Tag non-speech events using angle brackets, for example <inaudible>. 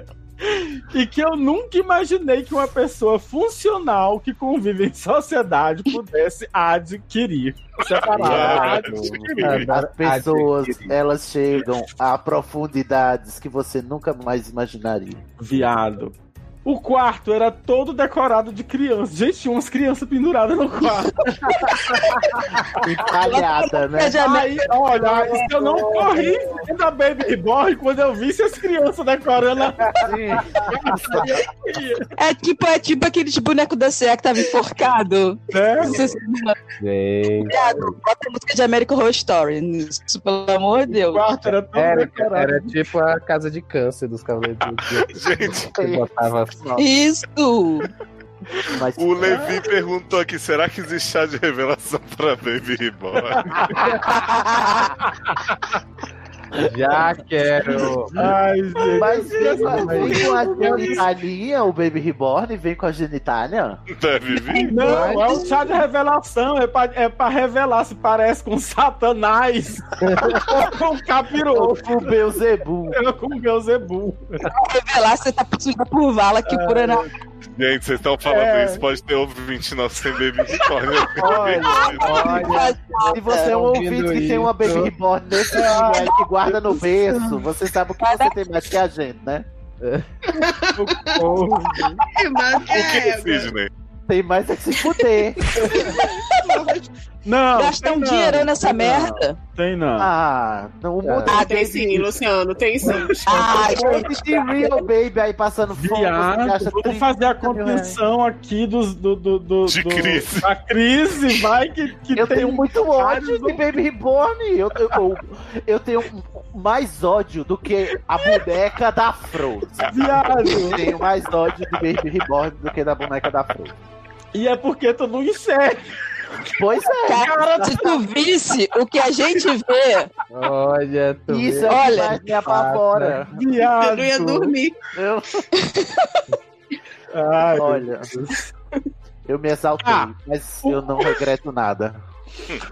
E que eu nunca imaginei que uma pessoa funcional que convive em sociedade pudesse adquirir. é Separar. adquirir. As pessoas, elas chegam a profundidades que você nunca mais imaginaria. Viado. O quarto era todo decorado de crianças. Gente, tinha umas crianças penduradas no quarto. Empalhada, né? Aí, olha, aí, se eu não corri da Baby Reborn quando eu vi essas crianças decorando. né? a- É tipo, é tipo aqueles bonecos da tá CE que tava enforcado. É. Gente. Bota a música de American Horror Story. nisso, pelo amor de Deus. É, Era, era tipo a casa de câncer dos cavaleiros do Gente, que botava Isso! O é, Levi perguntou aqui: será que existe chá de revelação pra Baby Reborn? <laughs> Já quero. Ai, gente. <laughs> Mas vem com a- Mas- vem com a genitalia, o Baby Reborn vem com a genitália? Deve vir. Não, é um chá de revelação. É pra, é pra revelar se parece com Satanás <laughs> ou com capiroto. Com Beuzebu. Com Beuzebu. Revelar se você tá possuída por vala que por Ana. Gente, vocês estão falando É. isso, pode ter ouvinte nosso sem Baby Reborn. é. Se você é um ouvinte que tem uma Baby Reborn nesse dia aí que guarda no berço, você sabe o que você tem mais que a gente, né? Que Tem mais é que se fuder. Não. Gastar tem um não, dinheirão nessa tem não. merda. Tem não. Ah, não muda. Ah, tem sim, Luciano, tem sim. Ah, gente, de real baby aí passando fome. você Viado, gasta vamos 30 fazer a mil reais. contenção aqui dos, do, do, do, De do- crise. A crise vai que, que Eu tem tenho muito ódio de Baby Reborn. Eu, eu, eu, eu tenho mais ódio do que a boneca da Frozen. Viado. Eu tenho mais ódio do Baby Reborn do que da boneca da Frozen. E é porque tu não enxerga. Pois é. Cara, se tu visse o que a gente vê. Olha, tu Isso vê. é o que Olha. mais me apavora. Viado. <laughs> Eu não ia dormir. Eu... Ai, Olha, eu me exaltei, Ah. mas eu não regreto nada.